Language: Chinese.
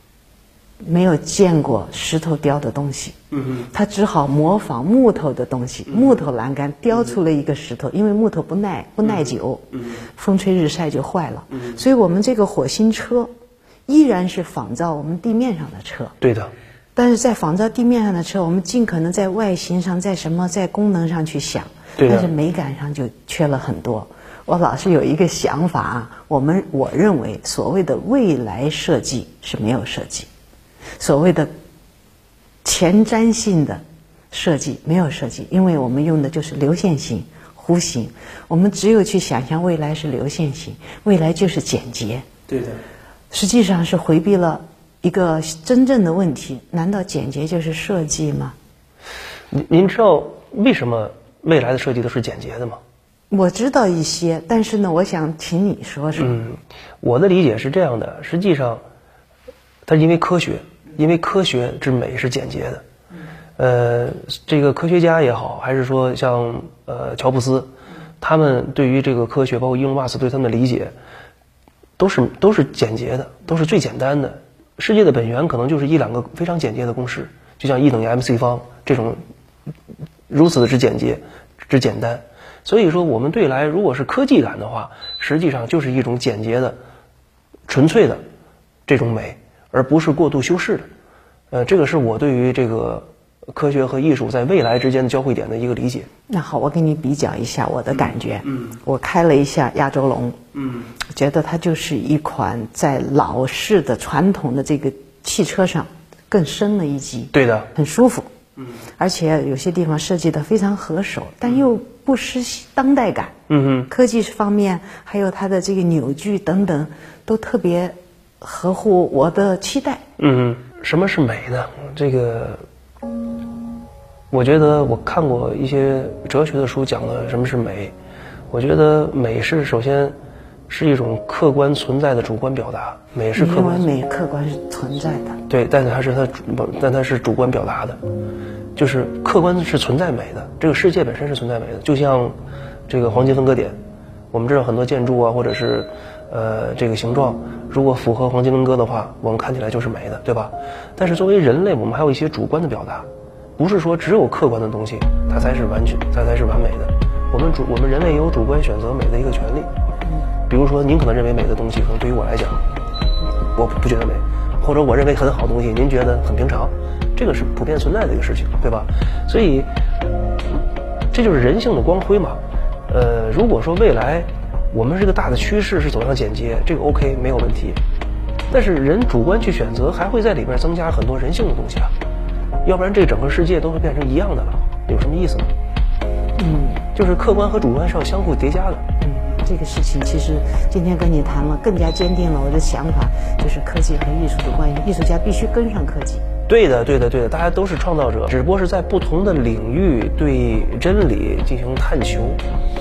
没有见过石头雕的东西，嗯他只好模仿木头的东西，木头栏杆雕出了一个石头。因为木头不耐不耐久，风吹日晒就坏了。所以我们这个火星车依然是仿造我们地面上的车。对的。”但是在仿造地面上的车，我们尽可能在外形上、在什么、在功能上去想，但是美感上就缺了很多。我老是有一个想法啊，我们我认为所谓的未来设计是没有设计，所谓的前瞻性的设计没有设计，因为我们用的就是流线型、弧形，我们只有去想象未来是流线型，未来就是简洁。对的，实际上是回避了。一个真正的问题，难道简洁就是设计吗？您您知道为什么未来的设计都是简洁的吗？我知道一些，但是呢，我想请你说说。嗯，我的理解是这样的：实际上，它因为科学，因为科学之美是简洁的。呃，这个科学家也好，还是说像呃乔布斯，他们对于这个科学，包括伊隆马斯对他们的理解，都是都是简洁的，都是最简单的。世界的本源可能就是一两个非常简洁的公式，就像 E 等于 mc 方这种如此的之简洁、之简单。所以说，我们对来如果是科技感的话，实际上就是一种简洁的、纯粹的这种美，而不是过度修饰的。呃，这个是我对于这个科学和艺术在未来之间的交汇点的一个理解。那好，我给你比较一下我的感觉。嗯，我开了一下亚洲龙。嗯，觉得它就是一款在老式的传统的这个汽车上更深了一级。对的，很舒服。嗯，而且有些地方设计的非常合手，但又不失当代感。嗯哼，科技方面还有它的这个扭矩等等，都特别合乎我的期待。嗯，什么是美呢？这个，我觉得我看过一些哲学的书，讲了什么是美。我觉得美是首先。是一种客观存在的主观表达，美是客观。美客观是存在的。对，但是它是它主，但它是主观表达的，就是客观是存在美的。这个世界本身是存在美的，就像这个黄金分割点，我们知道很多建筑啊，或者是呃这个形状，如果符合黄金分割的话，我们看起来就是美的，对吧？但是作为人类，我们还有一些主观的表达，不是说只有客观的东西，它才是完全，它才是完美的。我们主我们人类有主观选择美的一个权利。比如说，您可能认为美的东西，可能对于我来讲，我不觉得美，或者我认为很好的东西，您觉得很平常，这个是普遍存在的一个事情，对吧？所以，这就是人性的光辉嘛。呃，如果说未来我们这个大的趋势是走向简洁，这个 OK 没有问题。但是人主观去选择，还会在里边增加很多人性的东西啊，要不然这整个世界都会变成一样的了，有什么意思呢？嗯，就是客观和主观是要相互叠加的。嗯，这个事情其实今天跟你谈了，更加坚定了我的想法，就是科技和艺术的关系，艺术家必须跟上科技。对的，对的，对的，大家都是创造者，只不过是在不同的领域对真理进行探求。